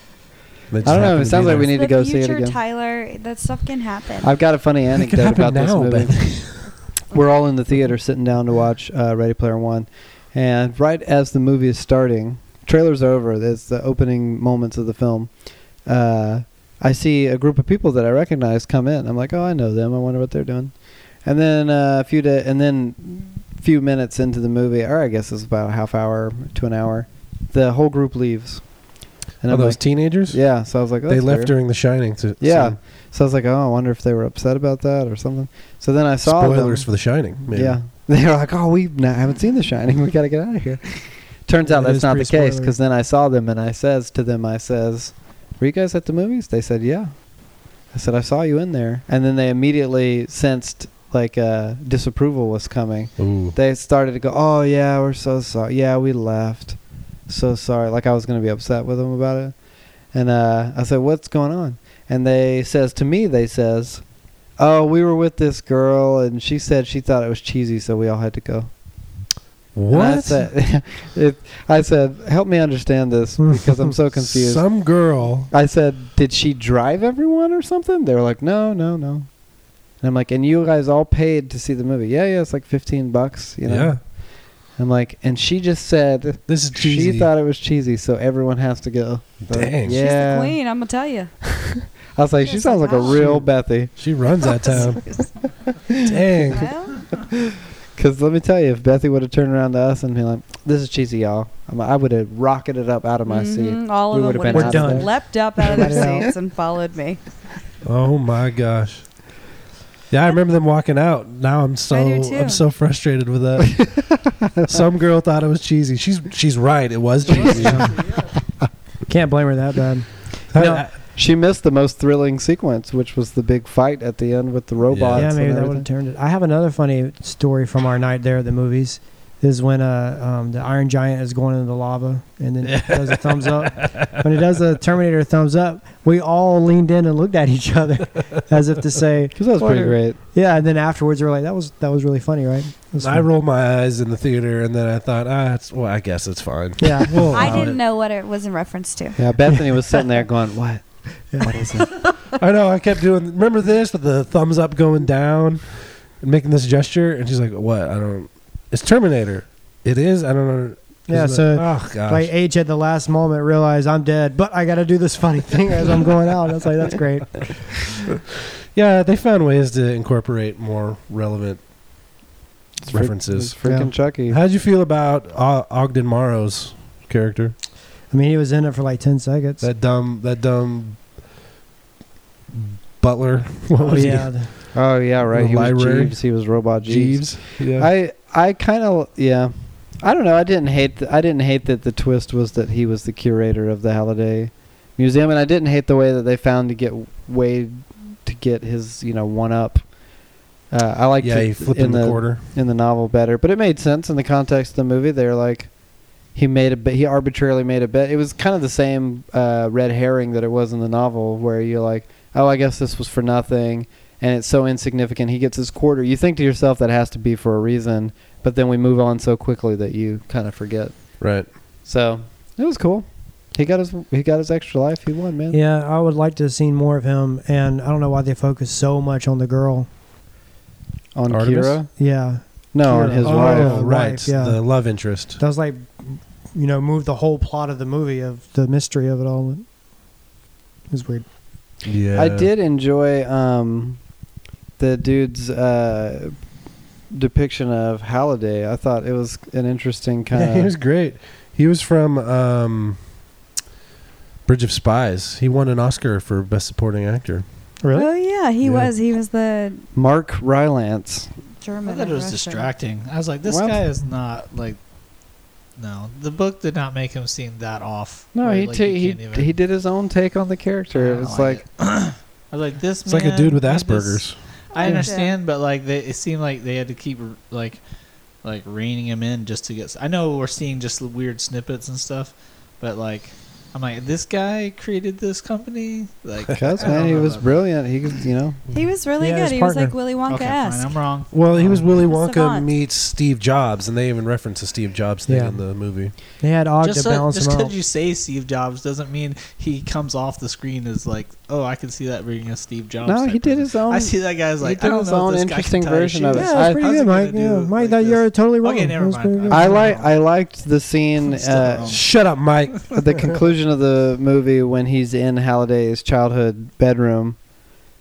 don't know, it sounds like we need- to the go see it future, again. Tyler. That stuff can happen. I've got a funny anecdote happen about this now, movie. We're all in the theater sitting down to watch uh, Ready Player One, and right as the movie is starting, trailer's over. It's the opening moments of the film. Uh, I see a group of people that I recognize come in. I'm like, oh, I know them. I wonder what they're doing. And then uh, a few da and then few minutes into the movie, or I guess it's about a half hour to an hour, the whole group leaves. And Are I'm Oh, those like, teenagers? yeah. So I was like, They "That's left weird." during The Shining. To Yeah. scene. So I was like, oh, I wonder if they were upset about that or something. So then I saw them. Spoilers for The Shining. Maybe. Yeah. They were like, oh, we now haven't seen The Shining. We got to get out of here. Turns out That that's is not the pretty case spoilery. because then I saw them and I says to them, I says, were you guys at the movies? They said, yeah. I said, I saw you in there. And then they immediately sensed like uh, disapproval was coming. Ooh. They started to go, oh, yeah, we're so sorry. Yeah, we left. So sorry. Like I was going to be upset with them about it. And uh, I said, what's going on? And they says to me, they says, oh, we were with this girl and she said she thought it was cheesy. So we all had to go. And I What? said, it, I said, help me understand this because I'm so confused. Some girl. I said, did she drive everyone or something? They were like, no, no, no. And I'm like, and you guys all paid to see the movie. Yeah, yeah, it's like 15 bucks, you know? Yeah. I'm like, and she just said This is cheesy. she thought it was cheesy, so everyone has to go. Yeah. Dang. She's the queen. I'm gonna tell you. I was like, she Yes, sounds like a wow. real Bethy. She runs that town. Dang. well, Because let me tell you, if Bethy would have turned around to us and been like, this is cheesy, y'all, I'm like, I would have rocketed up out of my seat. mhm, all We of would've them would been have out of just there. leapt up out of Everybody their out. seats and followed me. Oh my gosh. Yeah, I remember them walking out. Now I'm so I do too. I'm so frustrated with that. Some girl thought it was cheesy. She's she's right. It was cheesy. Can't blame her that bad. I- She missed the most thrilling sequence, which was the big fight at the end with the robots. yeah, maybe and that would have everything. turned it. I have another funny story from our night there at the movies. This is when uh, um, the Iron Giant is going into the lava and then does a thumbs up. When he does the Terminator thumbs up, we all leaned in and looked at each other as if to say, 'Cause that was pretty Wonder- great. "Yeah." And then afterwards, we we're like, "That was that was really funny, right?" It was I fun. rolled my eyes in the theater, and then I thought, ah, it's, well, I guess it's fine. Yeah, well, I Wow. didn't know what it was in reference to. Yeah, Bethany was sitting there going, what? What is it? I know. I kept doing. Remember this with the thumbs up going down, and making this gesture, and she's like, "What? I don't." It's Terminator. It is. I don't know. Yeah, Isn't it? oh gosh. like H at the last moment realized I'm dead, but I got to do this funny thing as I'm going out. I was like, "That's great." yeah, they found ways to incorporate more relevant It's freak- references. It's freaking Yeah. Chucky. How did you feel about o- Ogden Morrow's character? I mean, he was in it for like ten seconds. That dumb. That dumb. Butler. What oh, was he? yeah, Oh, yeah, right. The He was library. Jeeves. He was Robot Jeeves. Jeeves. Yeah. I I kind of yeah. I don't know. I didn't hate. Th- I didn't hate that the twist was that he was the curator of the Halliday Museum, and I didn't hate the way that they found to get Wade to get his you know one up. Uh, I liked yeah, it he flipped in in the quarter. in the novel better, but it made sense in the context of the movie. They were like, he made a bet. He arbitrarily made a bet. It was kind of the same uh, red herring that it was in the novel, where you're like, oh, I guess this was for nothing, and it's so insignificant. He gets his quarter. You think to yourself that has to be for a reason, but then we move on so quickly that you kind of forget. Right. So it was cool. He got his he got his extra life. He won, man. Yeah, I would like to have seen more of him, and I don't know why they focus so much on the girl. On Artemis? Kira. Yeah, No, on Kira. his Oh, wife. yeah. the right. wife, yeah. The love interest. that was like, you know, move the whole plot of the movie of the mystery of it all. It was weird. Yeah. I did enjoy um, the dude's uh, depiction of Halliday. I thought it was an interesting kind Yeah, he was of. great. He was from um, Bridge of Spies. He won an Oscar for Best Supporting Actor. Really? Oh yeah, he Yeah. was. He was the Mark Rylance. German. I thought it or was Russian. distracting. I was like, this Well- guy is not like No, the book did not make him seem that off. No, where, he like, ta- you he can't even- he did his own take on the character. I It don't was like, I was like this. It's like a man dude with did this- Asperger's. I Yeah. understand, but like they, it seemed like they had to keep like like reining him in just to get. s- I know we're seeing just the weird snippets and stuff, but like I'm like this guy created this company. Like, because I don't man, he know was about- brilliant. He could, you know, He was really Yeah, his good. He was partner. like Willy Wonka okay, fine, esque. I'm wrong. Well, he was Um, Willy Wonka savant. meets Steve Jobs, and they even reference a Steve Jobs thing Yeah. in the movie. They had Og to Just, so, balance just him out. because you say Steve Jobs doesn't mean he comes off the screen as like, oh, I can see that being a Steve Jobs. no, type he did person." his own. I see that guy's he like, did I don't his know own if this guy interesting can tie his version of shoes. it. yeah, that's I- pretty how's good, it gonna Mike. do Yeah, like Mike, that this? you're totally wrong. Okay, never That was mind. pretty good. I like I liked the scene Still uh, wrong. Shut up, Mike. at the conclusion of the movie when he's in Halliday's childhood bedroom,